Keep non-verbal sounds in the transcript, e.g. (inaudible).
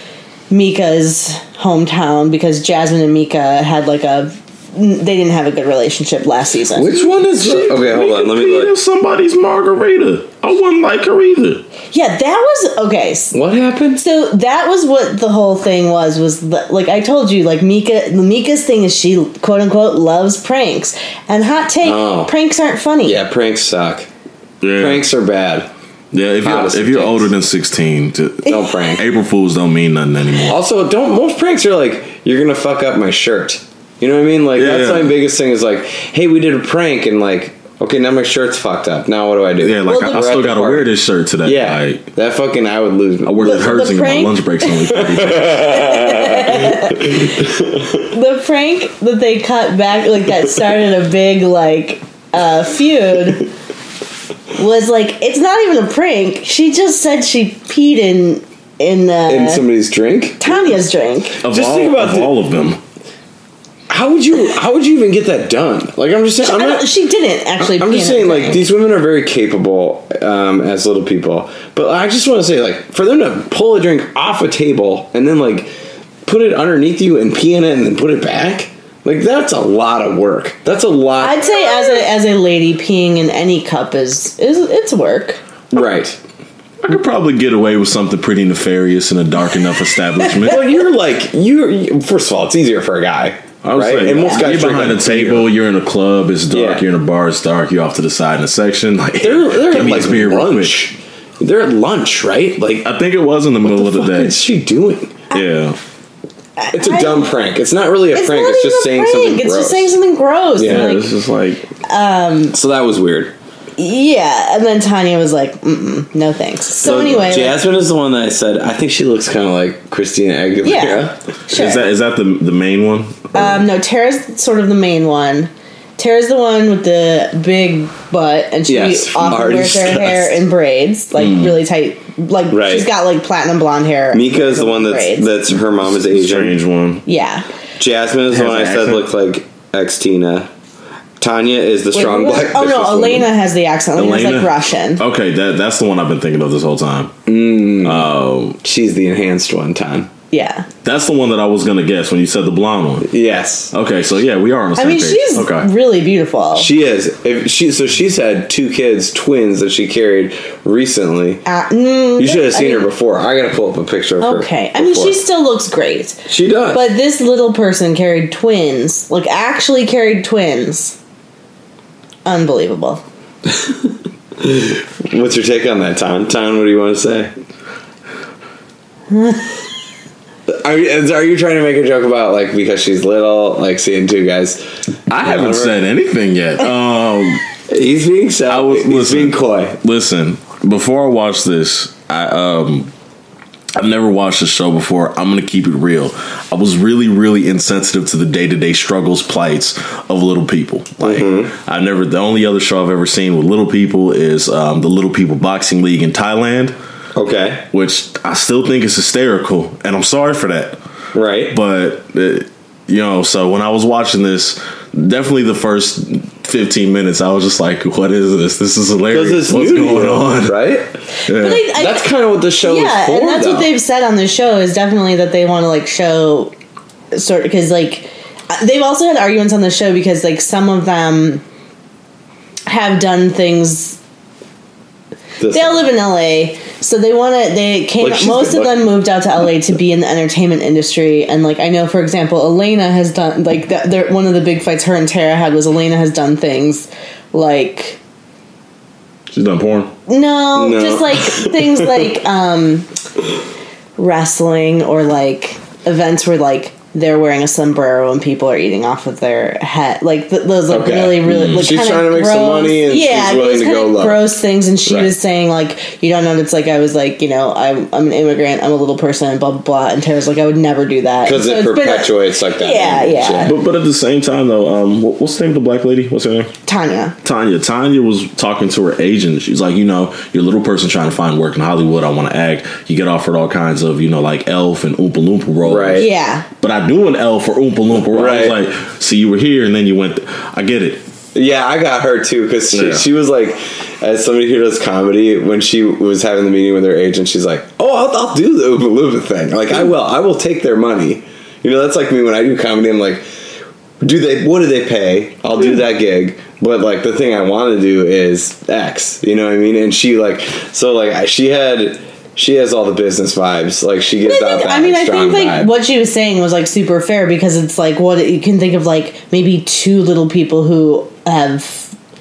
Mika's hometown because Jasmine and Mika had like a. They didn't have a good relationship last season. Which one is? the- (laughs) Okay, hold on. Let me Peter, look. somebody's margarita. I wouldn't like her either. yeah, that was okay. s- What happened? So that was what the whole thing was. Was the, like I told you, like Mika. Mika's thing is she quote unquote loves pranks, and hot take: Oh. pranks aren't funny. Yeah, pranks suck. Yeah. Pranks are bad. Yeah. If you're, Hottest if you're things. older than 16, to, (laughs) Don't prank. April Fools don't mean nothing anymore. Also, don't most pranks are like you're gonna fuck up my shirt. You know what I mean? Like Yeah, that's yeah. my biggest thing is like, hey, we did a prank and like, okay, now my shirt's fucked up. Now what do I do? Yeah, like Well, I, I the- still gotta wear this shirt today. yeah, Like, that fucking I would lose. I work The- at Hertz the and get my prank- lunch breaks only. (laughs) the prank that they cut back (laughs) like that started a big like uh, feud was like it's not even a prank she just said she peed in in, uh, in somebody's drink. tanya's drink Of, Just all, think about of the- all of them. How would you? How would you even get that done? Like I'm just saying, I'm I don't- not. she didn't actually I'm pee just in her saying, like drink. these women are very capable um, as little people, but I just want to say, like, for them to pull a drink off a table and then like put it underneath you and pee in it and then put it back, like that's a lot of work. That's a lot. i'd say as a as a lady peeing in any cup is is it's work (laughs) right. I could probably get away with something pretty nefarious in a dark (laughs) enough establishment. Well, you're like you're. you- First of all, it's easier for a guy, I was right? saying, and most guys you're drink behind a like table, you're in a club, it's dark, Yeah. you're in a bar, it's dark, you're off to the side in a section. (laughs) Like, They're they're give at me like this beer real lunch. They're at lunch, right? Like, quick. I think it was in the middle of the what day. is she doing? Yeah. It's a dumb prank. It's not really a it's prank. not It's even just a saying prank. something it's gross. just saying something gross Yeah, Yeah, Like, it's just like so that was weird. yeah and then tanya was like Mm-mm, no thanks so, anyway like, Jasmine is the one that I said. I think she looks kind of like Christina Aguilera. yeah sure. is that is that the the main one? Um, no, Tara's sort of the main one. Tara's the one with the big butt, and she Yes, often already wears her discussed. hair in braids, like really tight. Like Right. she's got like platinum blonde hair. Mika is the one that's Braids. that's her mom is Asian. Strange one. yeah. Jasmine is the Has one I an said accent? looked like ex Tina. Tanya is the Wait, strong who was- black. oh no, businesswoman. Elena has the accent. Elena's Elena? like Oh. Russian. Okay, that that's the one I've been thinking of this whole time. She's the enhanced one, Tom. Yeah, That's the one that I was gonna guess when you said the blonde one. Yes, Okay, so yeah, we are on the I same mean page. she's okay. really beautiful. she is. If she so she's had two kids, twins that she carried recently. Uh, mm, You should have I seen her mean- before. I gotta pull up a picture of her. Okay, I mean before. she still looks great, she does. but this little person carried twins. Like actually carried twins. Unbelievable. What's your take on that, Tom? Tom, what do you want to (laughs) say? are, you, is- are you trying to make a joke about like because she's little, like seeing two guys? I haven't said anything (laughs) yet. Um, He's being so. was- he's listen. being coy. listen, before I watched this, I um I've never watched the show before. I'm gonna keep it real. I was really, really insensitive to the day to day struggles, plights of little people. Like Mm-hmm. I've never. The only other show I've ever seen with little people is um, the Little People Boxing League in Thailand, Okay. which I still think is hysterical, and I'm sorry for that. Right. But uh, you know, so when I was watching this, definitely the first 15 minutes, I was just like, "What is this? This is hilarious. Because it's What's new to going you, on?" Right. But I, I, That's kind of what the show yeah, is for. and that's though. what they've said on the show is definitely that they want to like show sort because like uh, they've also had arguments on the show because like some of them have done things. This- They all live in LA, so they want to. They came. Look, she's most good of them moved out to LA to be in the entertainment industry, and like I know, for example, Elena has done like that. they're- One of the big fights her and Tara had was Elena has done things like She's done porn. no, No. just like things (laughs) like um, wrestling or like events where like they're wearing a sombrero and people are eating off of their head. Like th- those like Okay. Mm-hmm. really, really. Like, She's kinda trying to make gross, some money and she's willing those to kinda go low. Gross things, and she Right. was saying like, you don't know. It's like I was like, you know, I'm I'm an immigrant, I'm a little person, and blah blah blah. And Tara's like, I would never do that because So it it's been a- perpetuates like that. Yeah, language, yeah. But but at the same time though, um, what, what's the name of the black lady? What's her name? Tanya. Tanya. Tanya was talking to her agent. She's like, you know, you're a little person trying to find work in Hollywood. I want to act. You get offered all kinds of, you know, like Elf and Oompa Loompa roles. Right. Yeah, But I do an Elf or Oompa Loompa role. Right. I was like, see, you were here and then you went. th- I get it. Yeah, I got her too because she, Yeah. she was like, as somebody who does comedy, when she was having the meeting with her agent, she's like, "Oh, I'll, I'll do the Oompa Loompa thing. Like, I will. I will take their money. You know, that's like me when I do comedy. I'm like, do they? What do they pay? I'll do that gig. But like, the thing I want to do is X. You know what I mean? And she like, so like, I- she had. She has all the business vibes. Like she gives I out think- that I mean, I strong think like vibe. what she was saying was like super fair because it's like what you can think of like maybe two little people who have.